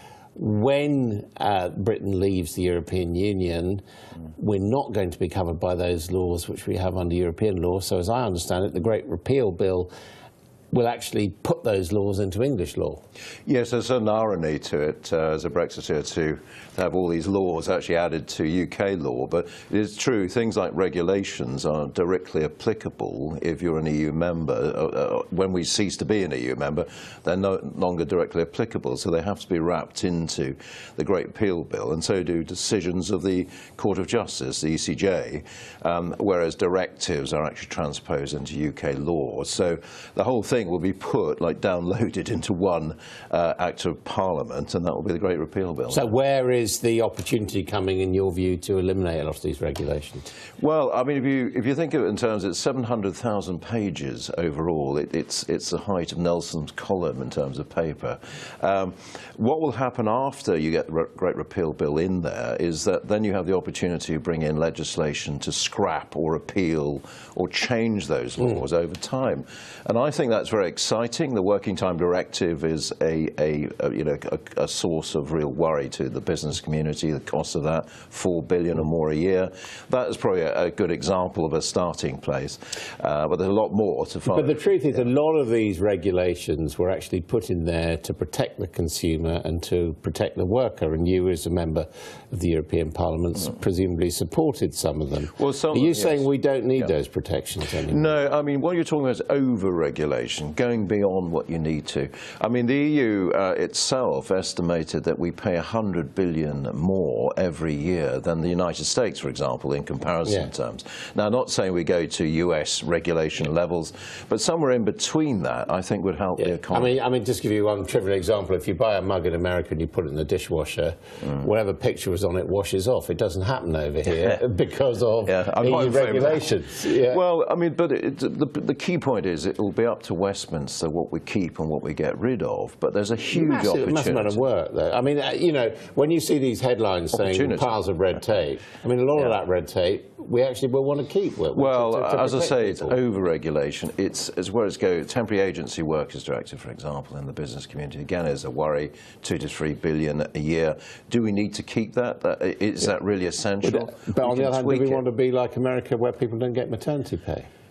when uh, Britain leaves the European Union, we're not going to be covered by those laws which we have under European law. So as I understand it, the Great Repeal Bill will actually put those laws into English law. Yes, there's an irony to it uh, as a Brexiteer to, have all these laws actually added to UK law. But it is true, things like regulations are directly applicable if you're an EU member. Uh, uh, when we cease to be an EU member, they're no longer directly applicable, so they have to be wrapped into the Great Repeal Bill, and so do decisions of the Court of Justice, the ECJ, um, whereas directives are actually transposed into UK law. So the whole thing will be put, like downloaded into one uh, Act of Parliament, and that will be the Great Repeal Bill. So where is the opportunity coming, in your view, to eliminate a lot of these regulations? Well, I mean, if you if you think of it in terms, it's 700,000 pages overall. It, it's it's the height of Nelson's column in terms of paper. Um, what will happen after you get the Re Great Repeal Bill in there is that then you have the opportunity to bring in legislation to scrap or repeal or change those laws mm. over time, and I think that's very exciting. The Working Time Directive is a, a, a you know a, a, source of real worry to the business community. The cost of that, four billion or more a year. That is probably a, good example of a starting place. Uh, but there's a lot more to find. But the truth is, yeah. a lot of these regulations were actually put in there to protect the consumer and to protect the worker. And you, as a member of the European Parliament, mm. presumably supported some of them. Well, some, Are you yes. saying we don't need yeah. those protections anymore? No, I mean what you're talking about is going beyond what you need to. I mean, the EU uh, itself estimated that we pay 100 billion more every year than the United States, for example, in comparison yeah. terms. Now, not saying we go to US regulation levels, but somewhere in between that, I think would help yeah. the economy. I mean, I mean, just give you one trivial example. If you buy a mug in America and you put it in the dishwasher, mm. whatever picture was on it washes off. It doesn't happen over here because of yeah, EU regulations. Yeah. Well, I mean, but it, the, the key point is it will be up to Westminster what we keep and what we get rid of. But there's a huge massive, opportunity. Massive amount of work, though. I mean, uh, you know, when you see these headlines saying piles of red tape, I mean, a lot yeah. of that red tape we actually will want to keep. well, to, to, to as I say, people. it's over-regulation. It's as where it's go. Temporary agency workers directive, for example, in the business community again is a worry. Two to three billion a year. Do we need to keep that? that is yeah. that really essential? But, but on the other hand, do we it. want to be like America, where people don't get maternity pay?